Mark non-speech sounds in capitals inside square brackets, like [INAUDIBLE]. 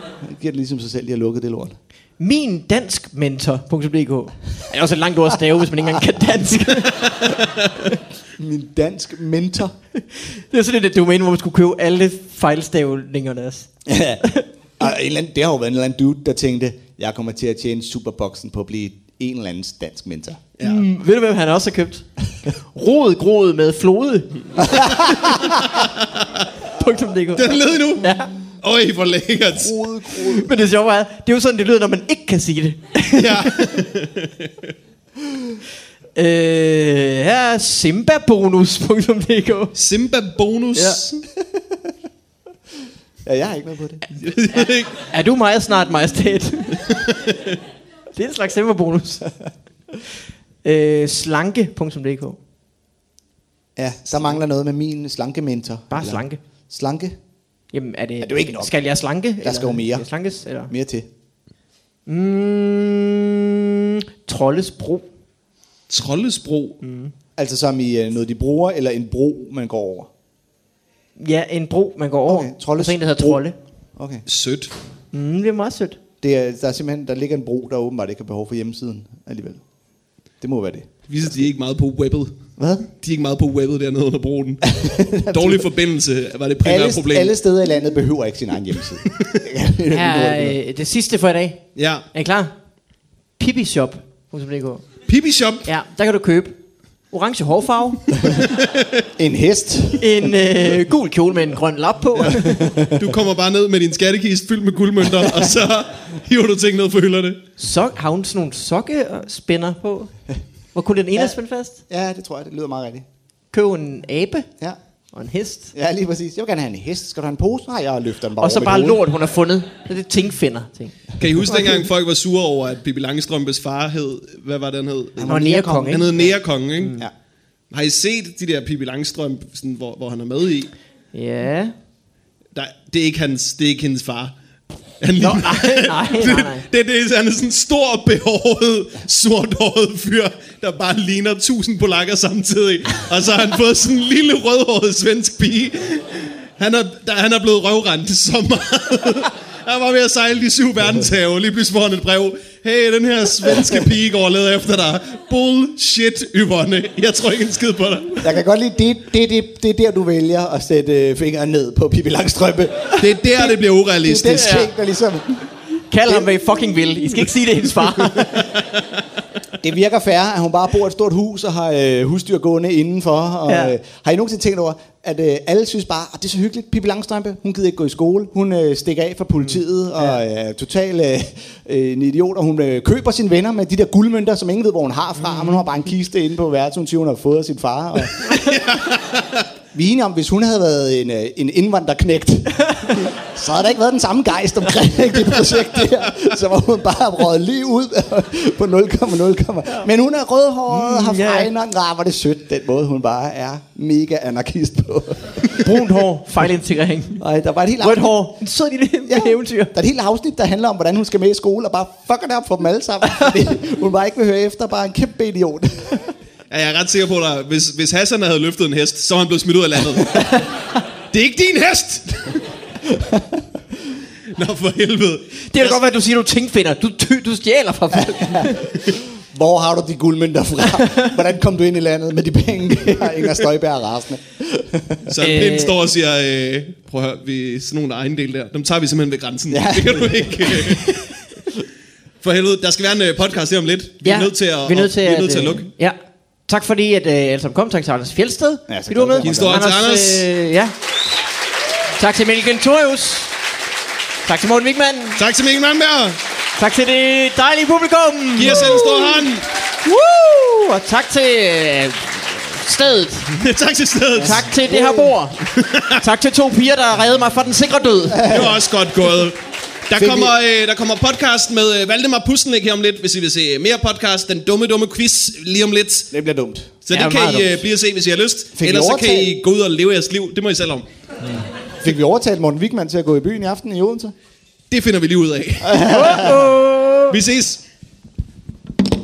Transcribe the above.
giver det ligesom sig selv, de har lukket det lort. Min dansk mentor.dk Det er også et langt ord at stave, hvis man ikke engang kan dansk. Min dansk mentor. [LAUGHS] Det er sådan et domæne, hvor man skulle købe alle fejlstavningerne også. Ja. [LAUGHS] og en eller anden, det har jo været en eller anden dude, der tænkte, jeg kommer til at tjene superboksen på at blive en eller anden dansk mentor. Ja. Mm, ved du, hvem han også har købt? Rod groet med [LAUGHS] flode. .dk. Den er ledig nu. Ja. Øj, hvor lækkert. Men det sjove er, det er jo sådan, det lyder, når man ikke kan sige det. Ja. [LAUGHS] Øh, her er simbabonus.dk Simba bonus. Ja. Ja, jeg har ikke noget på det. Jeg ved ikke. Er du meget snart, majestæt? det er en slags simbabonus. [LAUGHS] øh, slanke.dk Ja, der mangler noget med min slanke mentor. Bare slanke. Slanke? Jamen, er det, det er jo ikke nok. Skal jeg slanke? Der skal jo mere. Slankes, eller? Mere til. Mm, troldes bro. Troldesbro. Mm. Altså som i øh, noget, de bruger, eller en bro, man går over. Ja, en bro, man går over. Okay, troldes Og så en, der hedder bro. trolde. Okay. Sødt. Mm, det er meget sødt. Det er, der er simpelthen, der ligger en bro, der åbenbart ikke har behov for hjemmesiden alligevel. Det må være det. Det viser, at de er ikke meget på webbet. Hvad? De er ikke meget på webbet dernede under [LAUGHS] broen. Dårlig forbindelse var det primære Alle, problem. alle steder i landet behøver ikke sin egen hjemmeside. Her er øh, det sidste for i dag. Ja. Er I klar? Pipishop.dk Pippi Shop. Ja, der kan du købe orange [LAUGHS] hårfarve, [LAUGHS] en hest. en øh, gul kjole med en grøn lap på, [LAUGHS] Du kommer bare ned med din skattekiste fyldt med guldmønter, og så hiver du ting ned for hylderne. så har hun sådan nogle sokkespænder på, hvor kun den ene Ja. ja. spænde fast. Ja, det tror jeg, det lyder meget rigtigt. Køb en abe Ja. og en hest, Ja, lige præcis. Jeg vil gerne have en hest. Skal du have en pose? Nej, jeg løfter den bare og så over bare mit hoved. lort, hun har fundet. Så det er tingfinder. Ting. Kan I huske dengang folk var sure over, at Pippi Langstrømpes far hed... Hvad var det, han hed? Han var nærkong, Han ikke? hed Nærekongen, ikke? Mm. Ja. Har I set de der Pippi Langstrømpe, sådan, hvor, hvor han er med i? Ja. Nej, det er ikke, hans, det er ikke hendes far. Han [LAUGHS] Nå, [LAUGHS] nej, nej, nej. Det, det, det, er- han er sådan en stor, behåret, sorthåret fyr, der bare ligner tusind polakker samtidig. Og så har han fået sådan en lille rødhåret svensk pige. Han er, der, han er blevet røvrendt så meget. [LAUGHS] Han var ved at sejle de syv verdenshave. Lige pludselig får han et brev. Hey, den her svenske pige går og leder efter dig. Bullshit, Yvonne. Jeg tror ikke en skid på dig. Jeg kan godt lide, det, det, det, det er der, du vælger at sætte øh, fingeren ned på Pippi Langstrømpe. Det er der, det bliver Det er den urealistisk. ting, der ligesom... Kald ham, hvad I fucking vil. I skal ikke sige, det er [LAUGHS] hendes far. Det virker færre, at hun bare bor i et stort hus og har øh, husdyr gående indenfor. Og, Ja. ja. øh, har I nogensinde tænkt over, at øh, alle synes bare, at det er så hyggeligt, Pippi Langstrømpe, hun gider ikke gå i skole, hun øh, stikker af fra politiet mm. og er øh, total øh, øh, en idiot, og hun øh, køber sine venner med de der guldmønter, som ingen ved, hvor hun har fra, mm. men hun har bare en kiste inde på værelset, hun siger, hun har fået af sin far. Og... Vi er enige om, hvis hun havde været en, øh, en indvandrerknægt, så havde der ikke været den samme gejst omkring det projekt der. Så var hun bare røget lige ud på 0,0. Men hun er rødhåret, har Mm, ja. fregner. Nej, var det sødt, den måde hun bare er mega anarkist på. Brunt hår, fejlintegrering. Nej, der var et helt Rødt afsnit- hår, en sød lille Ja. ja. eventyr. Der er et helt afsnit, der handler om, hvordan hun skal med i skole, og bare fucker det op for dem alle sammen. Fordi hun bare ikke vil høre efter, bare en kæmpe idiot. Ja, jeg er ret sikker på dig. Hvis, hvis Hassan havde løftet en hest, så var han blevet smidt ud af landet. det er ikke din hest! Nå, for helvede. Det er da godt, hvad du siger, du er tingfinder. Du, ty, du stjæler fra folk. Hvor har du de guldmønter fra? Hvordan kom du ind i landet med de penge? [LAUGHS] Inger Støjberg er rasende. Så øh... Øh. Pind står og siger, øh, prøv at høre, vi, sådan nogle ejendel der, dem tager vi simpelthen ved grænsen. Ja. Ja. Det kan du ikke. øh. for helvede, der skal være en øh, podcast her om lidt. Vi er nødt til at, øh, vi er nødt til, øh, vi er nødt til at lukke. Ja. Tak fordi, at øh, alle sammen kom. Tak til Anders Fjeldsted. Ja, så fordi du var kom med. der. Giv en stor hånd til Øh, ja. Tak til Mikkel Gentorius. Tak til Morten Wigman. Tak til Mikkel Malmberg. Tak til det dejlige publikum. Giv os en stor hånd. Woo! Og tak til øh, stedet. tak til stedet. Tak til det her bord. [LAUGHS] tak til to piger, der reddede mig fra den sikre død. Det var også godt gået. Der kommer, øh, der kommer podcast med øh, Valdemar Puslenik her om lidt, hvis I vil se mere podcast. Den dumme, dumme quiz lige om lidt. Så Det bliver dumt. det Ja, meget kan I øh, dumt. blive at se, hvis I har lyst. I Fik Ellers så kan overtalt? I gå ud og leve jeres liv. Det må I selv om. Fik vi overtalt Morten Wigman til at gå i byen i aften i Odense? Det finder vi lige ud af. vi ses.